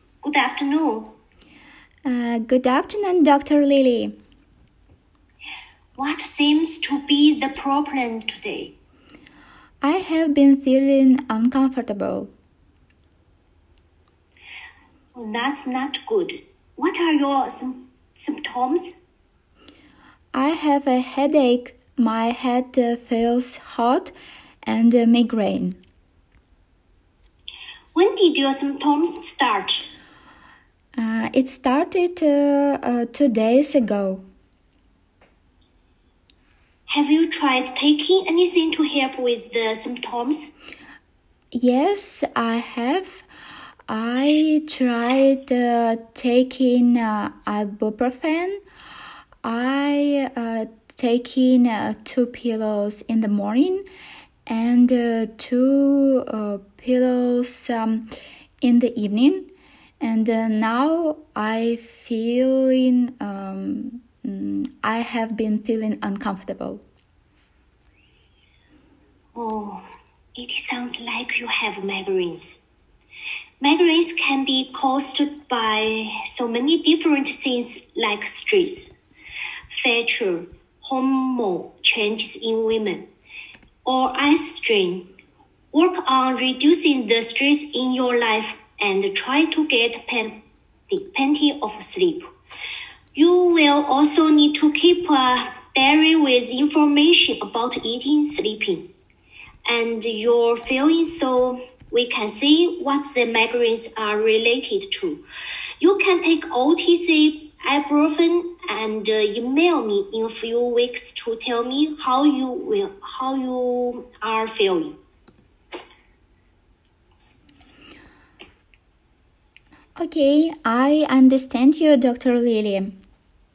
Good afternoon. Uh, good afternoon, Dr. Lily. What seems to be the problem today? I have been feeling uncomfortable. Oh, that's not good. What are your sym- symptoms? I have a headache, my head feels hot, and a migraine. Did your symptoms start? Uh, it started uh, uh, two days ago. Have you tried taking anything to help with the symptoms? Yes, I have. I tried uh, taking uh, ibuprofen. I uh, taking uh, two pillows in the morning and uh, two uh, pillows um, in the evening. And uh, now I feeling um, mm, I have been feeling uncomfortable. Oh, it sounds like you have migraines. Migraines can be caused by so many different things like stress, fatigue, hormone changes in women, or eye strain. Work on reducing the stress in your life and try to get plenty of sleep. You will also need to keep a diary with information about eating, sleeping, and your feelings so we can see what the migraines are related to. You can take OTC ibuprofen and uh, email me in a few weeks to tell me how you will how you are feeling. Okay, I understand you, Dr. Lily.